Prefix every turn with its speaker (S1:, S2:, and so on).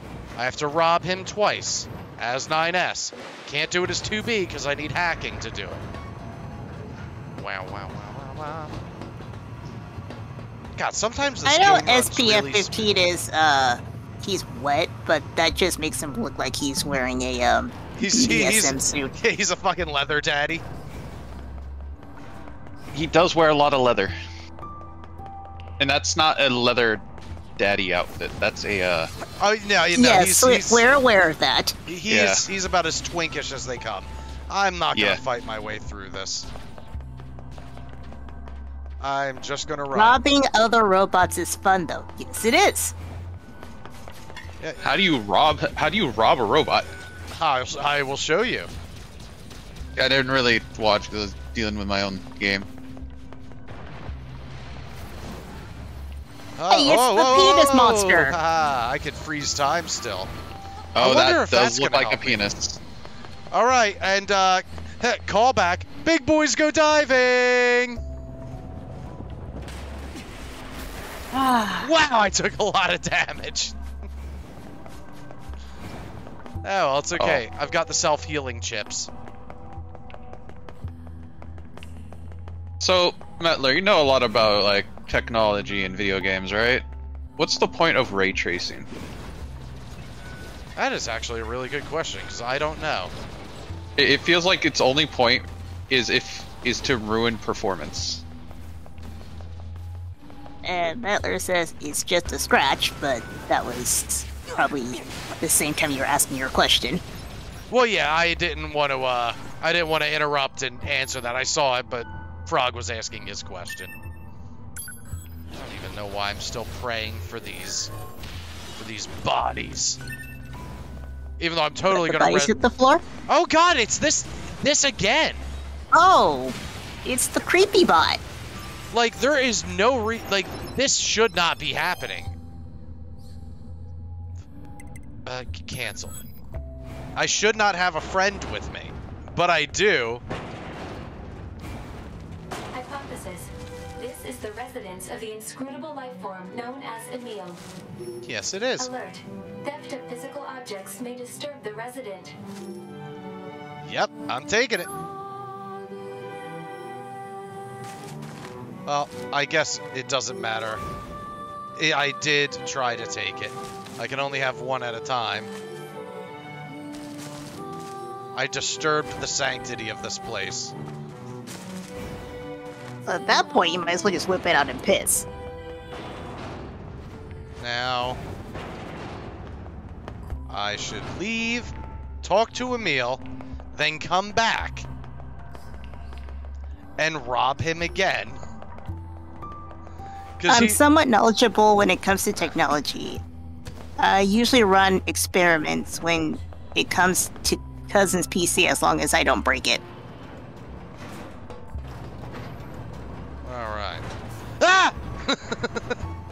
S1: I have to rob him twice as 9S. Can't do it as 2B because I need hacking to do it. Wow, wow, wow, wow, wow. God, sometimes this
S2: I know SPF
S1: really
S2: 15 is, uh, he's wet, but that just makes him look like he's wearing a, um,
S1: He's,
S2: BDSM
S1: he's,
S2: suit.
S1: he's a fucking leather daddy.
S3: He does wear a lot of leather. And that's not a leather daddy outfit. That's a uh,
S1: Oh no, you know,
S2: yes,
S1: he's,
S2: we-
S1: he's,
S2: we're aware of that.
S1: he's
S3: Yeah.
S1: he's about as twinkish as they come. I'm not gonna
S3: Yeah.
S1: fight my way through this. I'm just gonna run.
S2: Robbing other robots is fun, though. Yes, it is.
S3: how do you rob? How do you rob a robot?
S1: I, I will show you.
S3: I didn't really watch because I was dealing with my own game.
S1: Oh,
S2: Hey, it's
S1: whoa,
S2: the
S1: whoa,
S2: penis
S1: whoa.
S2: monster.
S1: Ah, I could freeze time still. I
S3: Oh,
S1: wonder
S3: that
S1: if that's
S3: does look like a
S1: help me.
S3: penis.
S1: All right, and uh, heh, call back. Big boys go diving.
S2: Ah,
S1: Wow, I took a lot of damage. oh, well, it's okay. I've got the self-healing chips.
S3: So, Metler, you know a lot about like technology and video games, right? What's the point of ray tracing?
S1: That is actually a really good question because I don't know.
S3: It, it feels like its only point is if is to ruin performance.
S2: and Mettler says it's just a scratch, but that was probably the same time you were asking your question.
S1: Well, yeah, I didn't want to. Uh, I didn't want to interrupt and answer that. I saw it, but Frog was asking his question. Even know why I'm still praying for these, for these bodies. Even though I'm totally gonna.
S2: bodies hit the floor.
S1: oh God, it's this, this again.
S2: Oh, it's the creepy bot.
S1: Like there is no re. Like this should not be happening. Uh, cancel. I should not have a friend with me, but I do.
S4: Is the residence of the inscrutable life form known as Emil.
S1: Yes, it is.
S4: Alert. Theft of physical objects may disturb the resident.
S1: Yep, I'm taking it. Well, I guess it doesn't matter. I I did try to take it. I can only have one at a time. I disturbed the sanctity of this place.
S2: At that point, you might as well just whip it out and piss.
S1: Now, I should leave, talk to Emil, then come back and rob him again.
S2: I'm
S1: he,
S2: somewhat knowledgeable when it comes to technology. I usually run experiments when it comes to Cousin's PC as long as I don't break it.